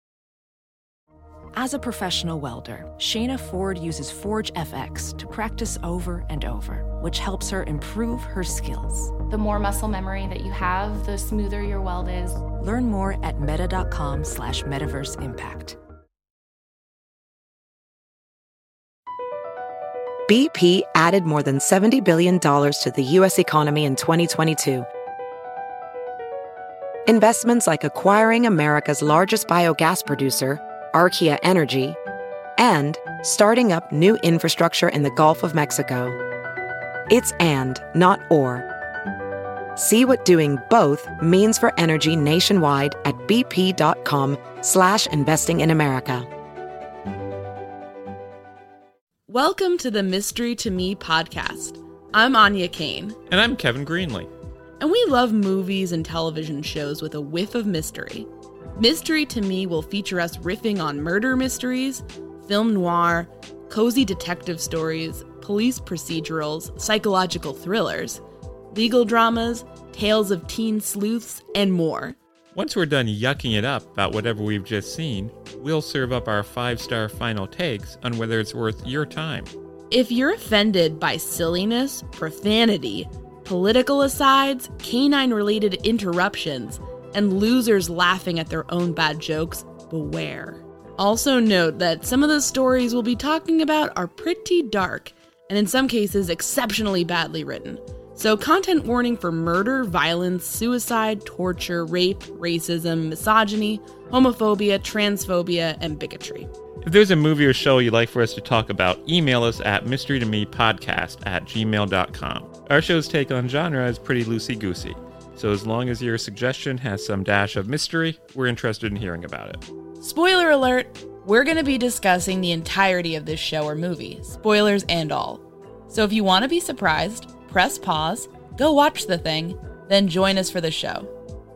As a professional welder, Shayna Ford uses Forge FX to practice over and over, which helps her improve her skills. The more muscle memory that you have, the smoother your weld is. Learn more at meta.com slash metaverse impact. BP added more than $70 billion to the U.S. economy in 2022. Investments like acquiring America's largest biogas producer, Archaea Energy, and starting up new infrastructure in the Gulf of Mexico. It's and, not or. See what doing both means for energy nationwide at bp.com slash investing in America. Welcome to the Mystery to Me podcast. I'm Anya Kane. And I'm Kevin Greenlee. And we love movies and television shows with a whiff of mystery. Mystery to Me will feature us riffing on murder mysteries, film noir, cozy detective stories, police procedurals, psychological thrillers, legal dramas, tales of teen sleuths, and more. Once we're done yucking it up about whatever we've just seen, we'll serve up our five star final takes on whether it's worth your time. If you're offended by silliness, profanity, political asides, canine related interruptions, and losers laughing at their own bad jokes, beware. Also, note that some of the stories we'll be talking about are pretty dark, and in some cases, exceptionally badly written. So, content warning for murder, violence, suicide, torture, rape, racism, misogyny, homophobia, transphobia, and bigotry. If there's a movie or show you'd like for us to talk about, email us at mysterytomepodcast at gmail.com. Our show's take on genre is pretty loosey goosey, so as long as your suggestion has some dash of mystery, we're interested in hearing about it. Spoiler alert! We're going to be discussing the entirety of this show or movie, spoilers and all. So if you want to be surprised, press pause, go watch the thing, then join us for the show.